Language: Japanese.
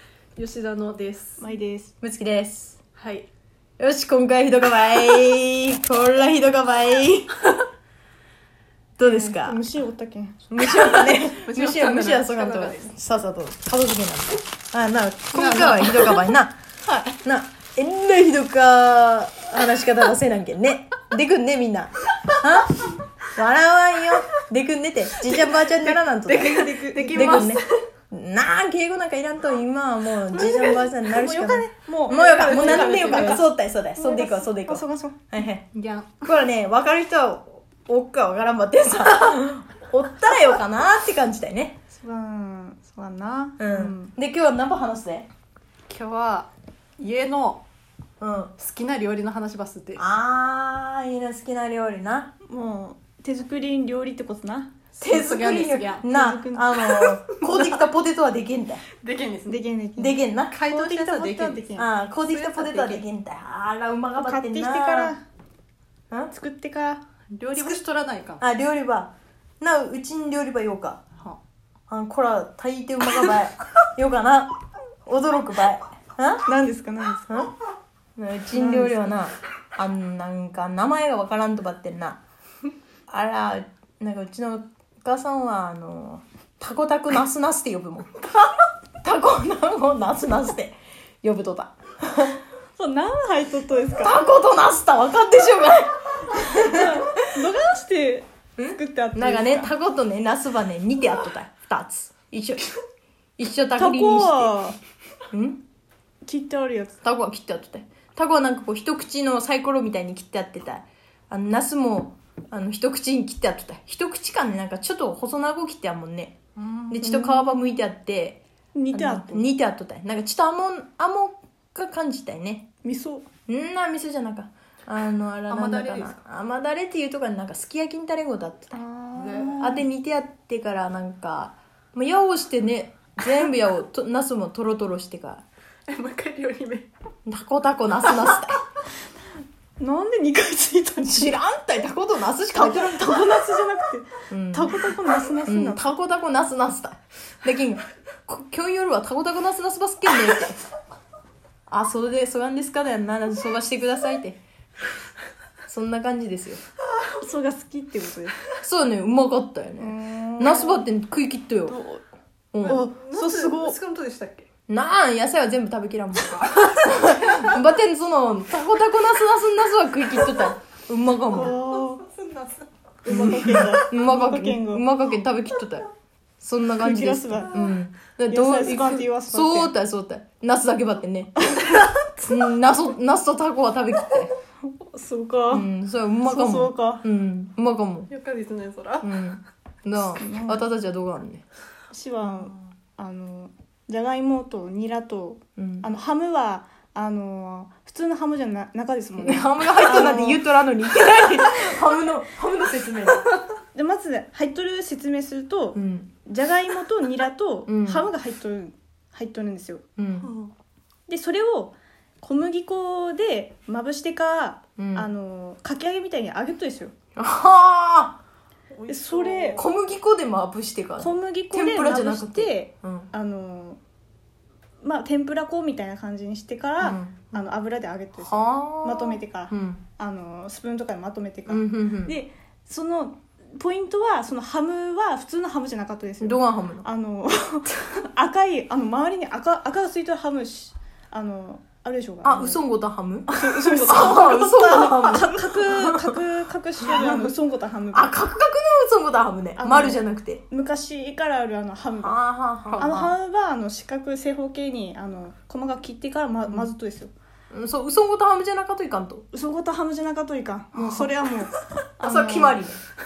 吉田のですまいですむつきです。はいよし今回ひどかば いこらひどかばいどうですか虫おったけん。虫はね虫は虫は虫はそがんと虫はそさっさと片付けなんだあな今回はひどかばいなはいなえんなひどか話し方のせなんけんねでくんねみんなは笑わんよでくんねてじいちゃんばあちゃんにならなんとでできできでまくすんねなあ敬語なんかいらんと今はもうじいちゃんばあちゃんになるしかないももうよかもう何でよかそうだよそうだよそうでいこうそうでいこうそうかそうか。はいはいギャンこれね分かる人はおっか分からんばって さおったらよかなって感じだよねそうかそうかな。うん、で今日は何本話すで今日は家のうんあ好きな料理の話ばすってあーいいな好きな料理なもう手作り料理ってことな。手作り料す理ぎゃんですな手作りあの買うてきたポテトはできんだよできんですねできんできん。できんな解凍したやつは買でうてききたんできんああ買うてきたポテトはできんだよあらうまがば買っっててんきなてからうん作ってから。料理しとらないかんはあ料理ばなうちに料理ばようかああんこら炊いてうまが ばいようかな驚くばいうん何ですか何ですか。うちん料理はなあんなんか名前がわからんとばってんなあらなんかうちのお母さんはあのタコタコナスナスって呼ぶ もんタコタコナスナスって呼ぶとたそう何入っとっとですか。タコとナスた分かってしょうがないどがして作ってあったなんですかねタコとねナスばね煮てあっとったよ2つ一緒一緒タタコリコにしてはうん切ってあるやつ。タコは切ってあっとったよタコはなんかこう一口のサイコロみたいに切ってあってたあのナスもあの一口に切ってあっとった一口間ねなんかちょっと細長く切ってあんもんねうんでちょっと皮ばむいてあって煮てあったの。煮てあっとったよなんかちょっと甘ん甘が感じたよね味噌。んな味噌じゃなかあのあら甘なんだだれかですな甘だれっていうとかになんかすき焼きにタレごとあってたーあで煮てやってからなんかもうやをしてね全部やをとナスもトロトロしてかえもう一回料理名らタコタコナスナスだよなんで二回ついたん知らんたいタコとナスしか分からんタコナスじゃなくうてんタコタコナスナスう、なんタコタコナスナスだできんこ今日夜はタコタコナスナスバスケンねってあそれでそがんですかねならそばしてくださいってそんな感じですよそが好きってことです。そうねうまかったよねナスばって食い切ったよ、うん、あ、そうすごい。少なとでしたっけなん野菜は全部食べきらんもんばってんそのタコタコナスナスナスは食い切っとったようまかもあすんなすーうまかけんだ。うまかけうんまかけんがうまかけん食べきっとったよそんな感じです食い切らすうばんで野菜どうスパーティーはスパーティーそうだよそうだよナスだけばってねうんナスナスとタコは食べきってそうか。うんそれはうまかそうもそうか。うんうまかもよかですねそらうんなあ私たちはどうがあるね私はあのじゃがいもとニラとうんあのハムはあの普通のハムじゃな中ですもんねハムが入っとるなんて言うとらんのにいけないハムのハムの説明だ でまずね入っとる説明するとうんじゃがいもとニラ とうんハムが入っとる入っとるんですようんでそれを小麦粉でまぶしてか、うんあのかき揚げみたいに揚げとですよはあでそれ小麦粉でまぶしてから小麦粉天でぷらまじゃぶなくしててうんあのまあ天ぷら粉みたいな感じにしてから、うんあの油で揚げとですよはあまとめてからうんあのスプーンとかでまとめてかうら、んうんでそのポイントはそのハムは普通のハムじゃなかったですうんよどがハムのあの 赤いあの周りに赤赤がついてるハムしあのあるでしょうかあ、ウソンゴタハム嘘嘘嘘あ、ウソンゴタハム。か角角角種類の あのウソンゴタハムあ、カクカクのウソンゴタハムねあ。の丸じゃなくて。昔からあるあのハムはがあはああのはあ。ハムはあの四角正方形にあの細かく切ってからままずっとですようんそう、ウソンゴタハムじゃなかといかんと。ウソンゴタハムじゃなかといかんもうそれはもうあ、のそう、決まりね。